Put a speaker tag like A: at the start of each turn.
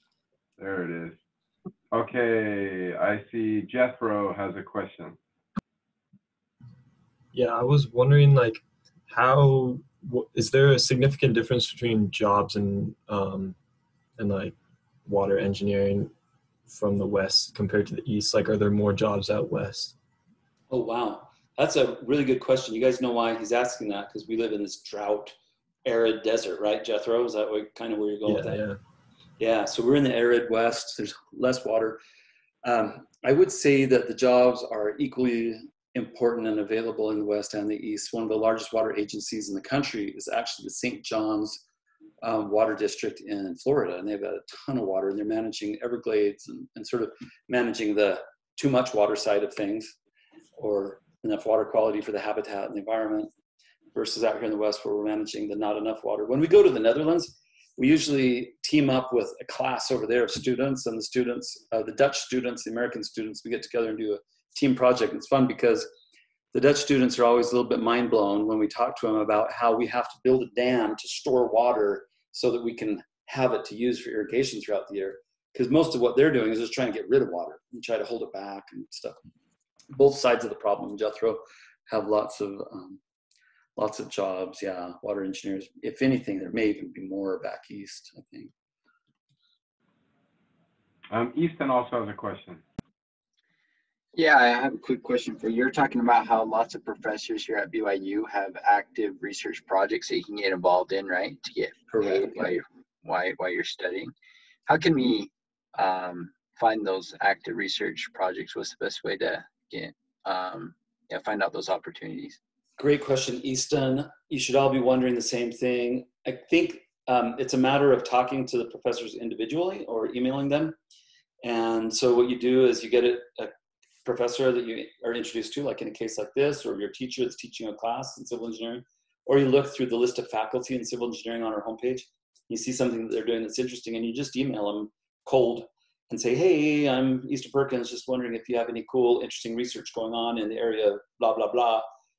A: There it is. Okay, I see Jethro has a question.
B: Yeah, I was wondering like how wh- is there a significant difference between jobs and um and like water engineering from the west compared to the east? Like are there more jobs out west?
C: Oh, wow. That's a really good question. You guys know why he's asking that? Because we live in this drought, arid desert, right, Jethro? Is that what, kind of where you're going
B: Yeah,
C: with that?
B: yeah.
C: Yeah, so we're in the arid west. There's less water. Um, I would say that the jobs are equally important and available in the west and the east. One of the largest water agencies in the country is actually the St. John's um, Water District in Florida, and they've got a ton of water, and they're managing Everglades and, and sort of managing the too much water side of things, or enough water quality for the habitat and the environment, versus out here in the west where we're managing the not enough water. When we go to the Netherlands, we usually team up with a class over there of students and the students, uh, the Dutch students, the American students, we get together and do a team project. It's fun because the Dutch students are always a little bit mind blown when we talk to them about how we have to build a dam to store water so that we can have it to use for irrigation throughout the year. Because most of what they're doing is just trying to get rid of water and try to hold it back and stuff. Both sides of the problem, Jethro, have lots of um, lots of jobs. Yeah, water engineers. If anything, there may even be more back east. I think.
A: Um, Easton also has a question.
D: Yeah, I have a quick question for you. You're talking about how lots of professors here at BYU have active research projects that you can get involved in, right? To get paid
C: Correct.
D: while you're, while, while you're studying. How can we um, find those active research projects? What's the best way to get, um, yeah, find out those opportunities?
C: Great question, Easton. You should all be wondering the same thing. I think um, it's a matter of talking to the professors individually or emailing them. And so what you do is you get a, a professor that you are introduced to, like in a case like this, or your teacher that's teaching a class in civil engineering, or you look through the list of faculty in civil engineering on our homepage. You see something that they're doing that's interesting, and you just email them cold and say, "Hey, I'm Easton Perkins. Just wondering if you have any cool, interesting research going on in the area of blah blah blah."